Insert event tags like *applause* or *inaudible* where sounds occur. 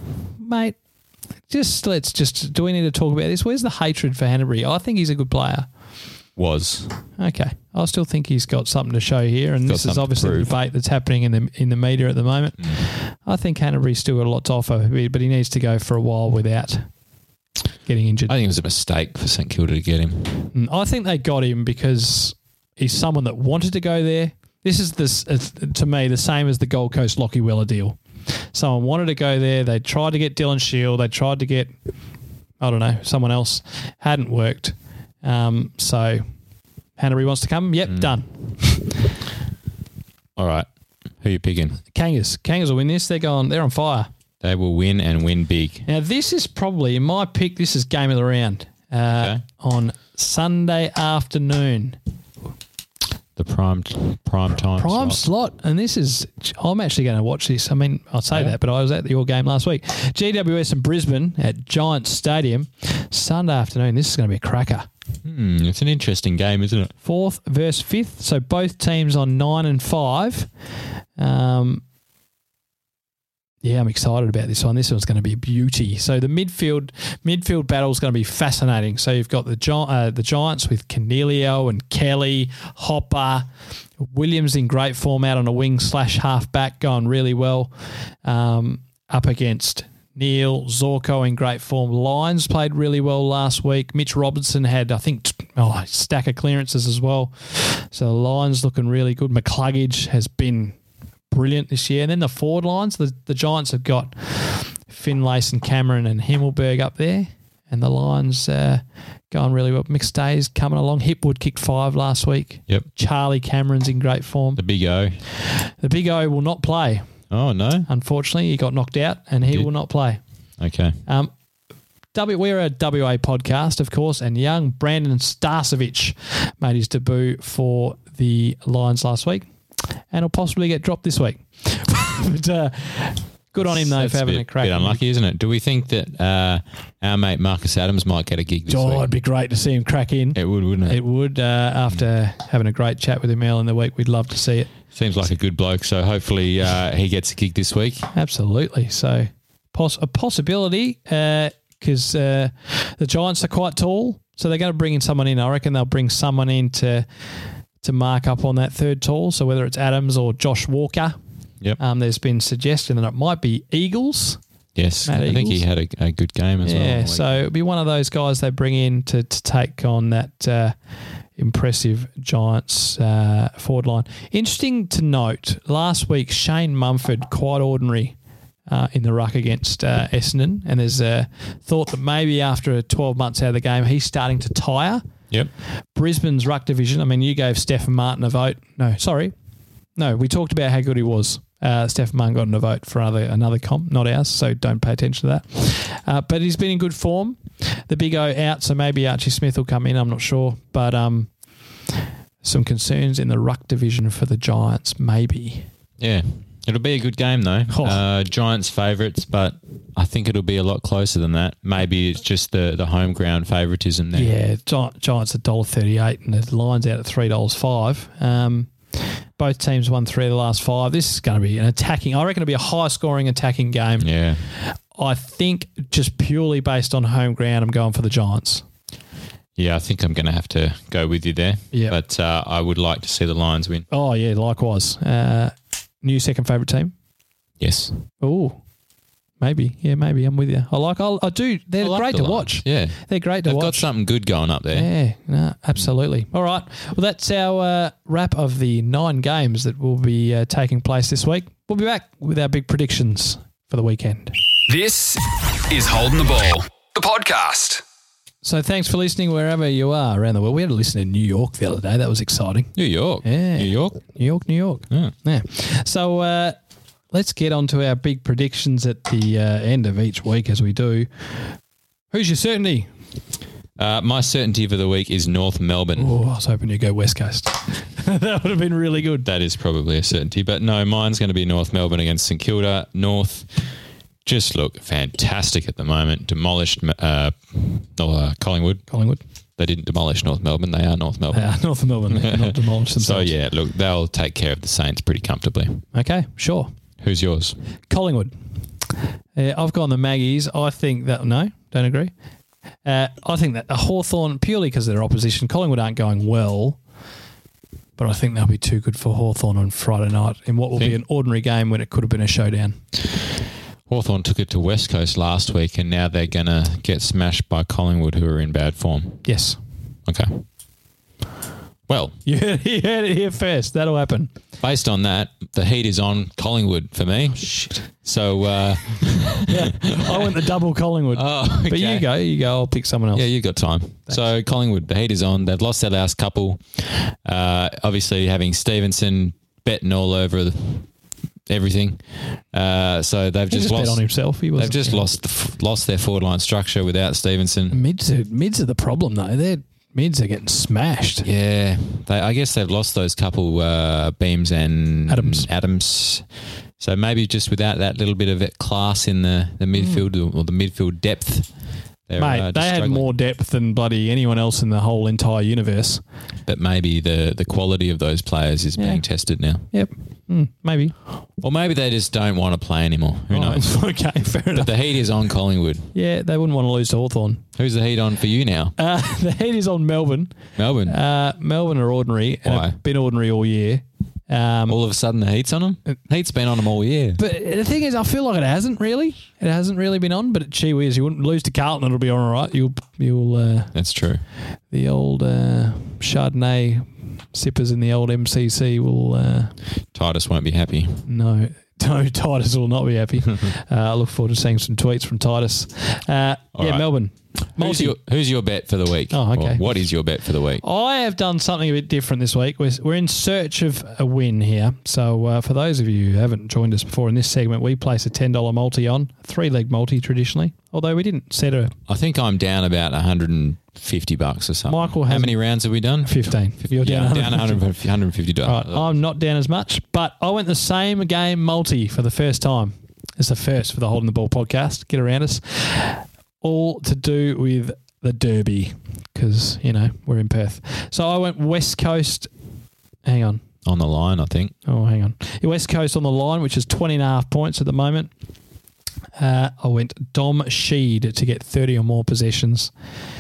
mate, just let's just do we need to talk about this? Where's the hatred for Hanbury? I think he's a good player. Was Okay, I still think he's got something to show here, and Got this is something to obviously the prove. Mm. debate that's happening in the in the media at the moment. I think Hanbury's still got a lot to offer, but he needs to go for a while without getting injured. I think it was a mistake for St Kilda to get him. Mm, I think they got him because he's someone that wanted to go there. This is this it's, to me the same as the Gold Coast Lockie Weller deal. Someone wanted to go there. They tried to get Dylan Shield. They tried to get I don't know someone else. Hadn't worked. Um, so Hanbury wants to come. Yep, done. All right, who you picking? Kangas. Kangas will win this. They're going. They're on fire. They will win and win big. Now this is probably in my pick. This is game of the round uh, Okay. on Sunday afternoon. The prime prime time prime slot. slot. and this is I'm actually going to watch this. I mean, I'll say Yeah. that, but I was at your game last week, GWS in Brisbane at Giant Stadium, Sunday afternoon. This is going to be a cracker. Hmm, it's an interesting game, isn't it? Fourth versus fifth, so both teams on nine and five. Um, Yeah, I'm excited about this one. This one's going to be a beauty. So the midfield midfield battle is going to be fascinating. So you've got the Gi- uh, the Giants with Canelio and Kelly, Hopper, Williams in great form out on a wing slash half back, going really well. Um, up against Neil Zorco in great form. Lyons played really well last week. Mitch Robinson had, I think, t- oh, a stack of clearances as well. So Lyons looking really good. McCluggage has been brilliant this year. And then the forward lines, the, the Giants have got Finlayson, Cameron, and Himmelberg up there. And the Lions uh, going really well. McStay's coming along. Hipwood kicked five last week. Yep. Charlie Cameron's in great form. The big O. The big O will not play, Oh, no. unfortunately. He got knocked out and he Did- will not play. Okay. Um, w, we're a WA podcast, of course, and young Brandon Starcevich made his debut for the Lions last week and will possibly get dropped this week. *laughs* but uh, good on him, though, That's for having bit, a crack. bit unlucky, isn't it? Do we think that uh, our mate Marcus Adams might get a gig this Oh, it'd week? be great to see him crack in. It would, wouldn't it? It would, uh, after having a great chat with him earlier in the week, we'd love to see it. Seems like a good bloke, so hopefully uh, he gets a gig this week. Absolutely. So, poss- a possibility because uh, the Giants are quite tall, so they're going to bring in someone in. I reckon they'll bring someone in to to mark up on that third tall. So whether it's Adams or Josh Walker, Yep. um, there's been suggestion that it might be Eagles. yes. Matt I think he Eagles. had a, a good game as well. yeah, so it'll be one of those guys they bring in to, to take on that uh, impressive Giants uh, forward line. Interesting to note, last week Shane Mumford, quite ordinary. Uh, in the ruck against uh, Essendon, and there's a thought that maybe after 12 months out of the game, he's starting to tire. Yep. Brisbane's ruck division. I mean, you gave Stefan Martin a vote. No, sorry, no. We talked about how good he was. Uh, Stefan Martin got a vote for another another comp, not ours. So don't pay attention to that. Uh, but he's been in good form. The big O out, so maybe Archie Smith will come in. I'm not sure, but um, some concerns in the ruck division for the Giants. Maybe Yeah. It'll be a good game, though. Oh. Uh, Giants favourites, but I think it'll be a lot closer than that. Maybe it's just the, the home ground favouritism there. yeah. Gi- Giants a dollar thirty eight, and the Lions out at three dollars five. Um, both teams won three of the last five. This is going to be an attacking. I reckon it'll be a high scoring attacking game. Yeah. I think just purely based on home ground, I'm going for the Giants. Yeah, I think I'm going to have to go with you there. Yeah. But uh, I would like to see the Lions win. Oh yeah, likewise. Uh, new second favorite team. Yes. Oh, maybe. Yeah, maybe. I'm with you. I like. I, I do. They're I like great the to Lions. watch. Yeah. They're great to They've got watch. something good going up there. yeah, no, absolutely. All right. Well, that's our uh, wrap of the nine games that will be uh, taking place this week. We'll be back with our big predictions for the weekend. This is Holding the Ball, the podcast. So thanks for listening wherever you are around the world. We had a listen in New York the other day. That was exciting. New York. Yeah. New York. New York, New York. Yeah. Yeah. So uh, let's get on to our big predictions at the uh, end of each week, as we do. Who's your certainty? Uh, my certainty for the week is North Melbourne. Oh, I was hoping you'd go West Coast. that would have been really good. That is probably a certainty. But no, mine's going to be North Melbourne against St Kilda. North just look fantastic at the moment. Demolished uh, uh, Collingwood. Collingwood. They didn't demolish North Melbourne. They are North Melbourne. Uh, *laughs* North Melbourne. Not demolished So themselves. yeah, look, they'll take care of the Saints pretty comfortably. Okay, sure. Who's yours? Collingwood. Uh, I've gone the Maggies. I think that, no, don't agree. Uh, I think that the Hawthorn purely because of their opposition, Collingwood aren't going well, but I think they'll be too good for Hawthorn on Friday night in what will be Think- an ordinary game when it could have been a showdown. Hawthorn took it to West Coast last week, and now they're going to get smashed by Collingwood, who are in bad form. Yes. *laughs* Okay. Well, You heard you heard it here first. That'll happen. based on that, the heat is on Collingwood for Oh, me. So, uh, *laughs* *laughs* I want the double Collingwood. oh, But you okay. go, you go. I'll pick someone else. Yeah, you got time. So Collingwood, the heat is on. They've lost their last couple. Uh, obviously, having Stevenson betting all over the, everything. Uh, so they've he just, just bet lost. on himself. He was They've just lost the, f- lost their forward line structure without Stevenson. mids. Are, mids are the problem though. Their mids are getting smashed. Yeah, they, I guess they've lost those couple uh, beams and Adams. Adams. So maybe just without that little bit of class in the the midfield or the midfield depth, They're, Hmm. Mate, uh, just they had struggling. more depth than bloody anyone else in the whole entire universe. But maybe the, the quality of those players is Yeah. being tested now. Yep. Mm, maybe. Or maybe they just don't want to play anymore. Who knows? Oh, *laughs* okay, fair enough. But the heat is on Collingwood. Yeah, they wouldn't want to lose to Hawthorn. Who's the heat on for you now? Uh, *laughs* the heat is on Melbourne. Melbourne. Uh, Melbourne are ordinary. and Why? have been ordinary all year. Um, all of a sudden, the heat's on them. Heat's been on them all year. But the thing is, I feel like it hasn't really. It hasn't really been on. But it, gee whiz, you wouldn't lose to Carlton. It'll be on all right. You'll you'll uh, That's true. the old uh, Chardonnay sippers in the old MCC will uh, Titus won't be happy. no. *laughs* No, Titus will not be *laughs* happy. uh, I look forward to seeing some tweets from Titus. Uh, yeah, All right. Melbourne. Who's Multi- your, who's your bet for the week? Oh, okay. Or what is your bet for the week? I have done something a bit different this week. We're, we're in search of a win here. So, uh, for those of you who haven't joined us before in this segment, we place a $10 multi on, three leg multi traditionally, although we didn't set a I think I'm down about 150 bucks or something. Michael How has- many rounds have we done? 15. You're Yeah, I'm down, down 100. 150 150 All dollars. right, I'm not down as much, but I went the same game multi for the first time. It's the first for the Holding the Ball podcast. Get around us. All to do with the Derby because, you know, we're in Perth. So I went West Coast. Hang on. On the line, I think. Oh, hang on. The West Coast on the line, which is 20 and a half points at the moment. Uh, I went Dom Sheed to get 30 or more possessions.